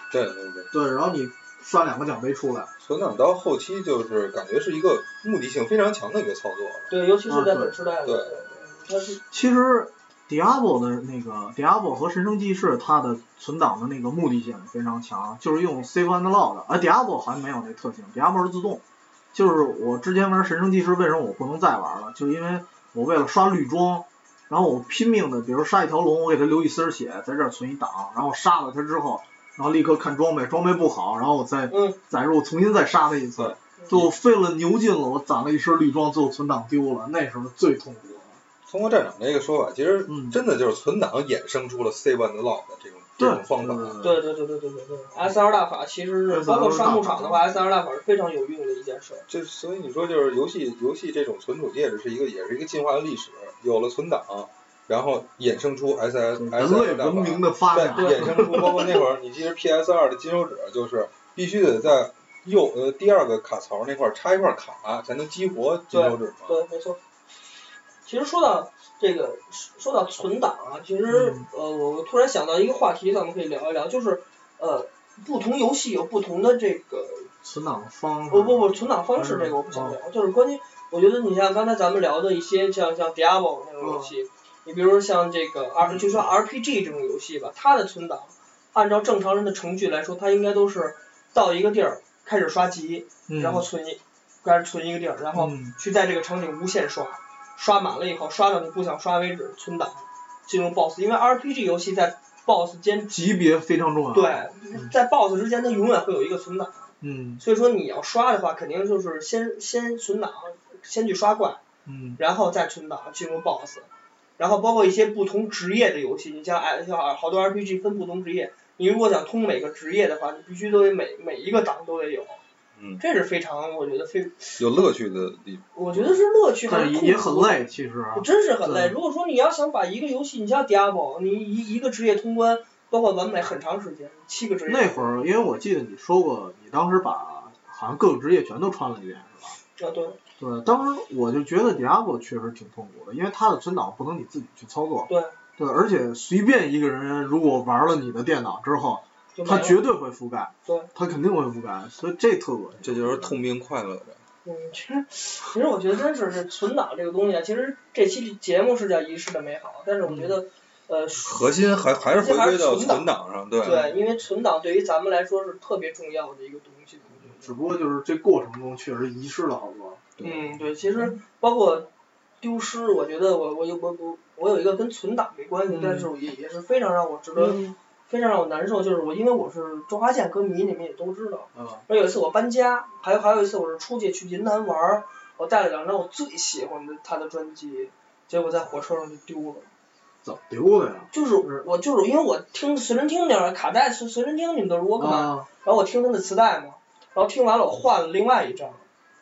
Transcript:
对对对，对，然后你刷两个奖杯出来，存档到后期就是感觉是一个目的性非常强的一个操作了。对，尤其是在啊对本时代对里，它是其实 Diablo 的那个 Diablo 和神圣纪事，它的存档的那个目的性非常强，就是用 Save and Load 的。啊，Diablo 好像没有那特性，Diablo 是自动。就是我之前玩神圣纪事，为什么我不能再玩了？就是因为我为了刷绿装，然后我拼命的，比如杀一条龙，我给它留一丝血，在这儿存一档，然后杀了它之后，然后立刻看装备，装备不好，然后我再嗯载入重新再杀它一次，就费了牛劲了，我攒了一身绿装，最后存档丢了，那时候最痛苦了。通过站长这个说法，其实嗯真的就是存档衍生出了 C one 的 log 这种这对种方法。嗯对对对对对对对，S R 大法其实是包括刷牧场的话，S R 大法是非常有用的一件事儿。这所以你说就是游戏游戏这种存储介质是一个也是一个进化的历史，有了存档，然后衍生出 S S 人 S 类 S 大文法，明的发对展，，衍生出包括那会儿你记得 P S 二的金手指就是必须得在右呃第二个卡槽那块儿插一块卡才能激活金手指嘛。对，没错。其实说到这个，说到存档啊，其实、嗯呃，我突然想到一个话题，咱们可以聊一聊，就是呃，不同游戏有不同的这个存档的方式。不不不，存档方式这个我不想聊，就是关于我觉得你像刚才咱们聊的一些像像 Diablo 那种游戏，你比如说像这个 R 就说 RPG 这种游戏吧，它的存档按照正常人的程序来说，它应该都是到一个地儿开始刷级，嗯，然后存一开始存一个地儿，然后嗯去在这个场景无限刷，刷满了以后刷到你不想刷为止存档，进入 BOSS。因为 RPG 游戏在 BOSS 间，级别非常重要。，对，在 BOSS 之间它永远会有一个存档，嗯所以说你要刷的话，肯定就是先先存档，先去刷怪，嗯然后再存档进入 BOSS，然后包括一些不同职业的游戏，你像 R 像好多 RPG 分不同职业，你如果想通每个职业的话，你必须都得每每一个档都得有，嗯，这是非常我觉得非有乐趣的地方。我觉得是乐趣还但是也痛也苦很，累，其实。真是很累。对如果说你要想把一个游戏，你像 Diablo，你一一个职业通关，包括完美很长时间，七个职业。那会儿，因为我记得你说过，你当时把好像各个职业全都穿了一遍，是吧？啊对对，当时我就觉得 Diablo 确实挺痛苦的，因为它的存档不能你自己去操作。对。对，而且随便一个人如果玩了你的电脑之后，就没他有绝对会覆盖，对，他肯定会覆盖，所以这特恶心。这就是痛并快乐着。嗯，其实其实我觉得真是这存档这个东西啊，其实这期节目是叫仪式的美好，但是我觉得，呃，核心还还是回归到这还是存档存档上，对。对，因为存档对于咱们来说是特别重要的一个东西。只不过就是这过程中确实遗失了好多。嗯，对，其实包括丢失，我觉得我我有我我我有一个跟存档没关系，嗯但是我也也是非常让我值得、嗯非常让我难受，就是我因为我是周华健歌迷，你们也都知道。嗯而有一次我搬家，还有还有一次我是出去去云南玩儿，我带了两张我最喜欢的他的专辑，结果在火车上就丢了。怎么丢的呀？就是我就是因为我听随身听那会儿卡带随随身听你们都是我看。啊，然后我听他的磁带嘛，然后听完了我换了另外一张，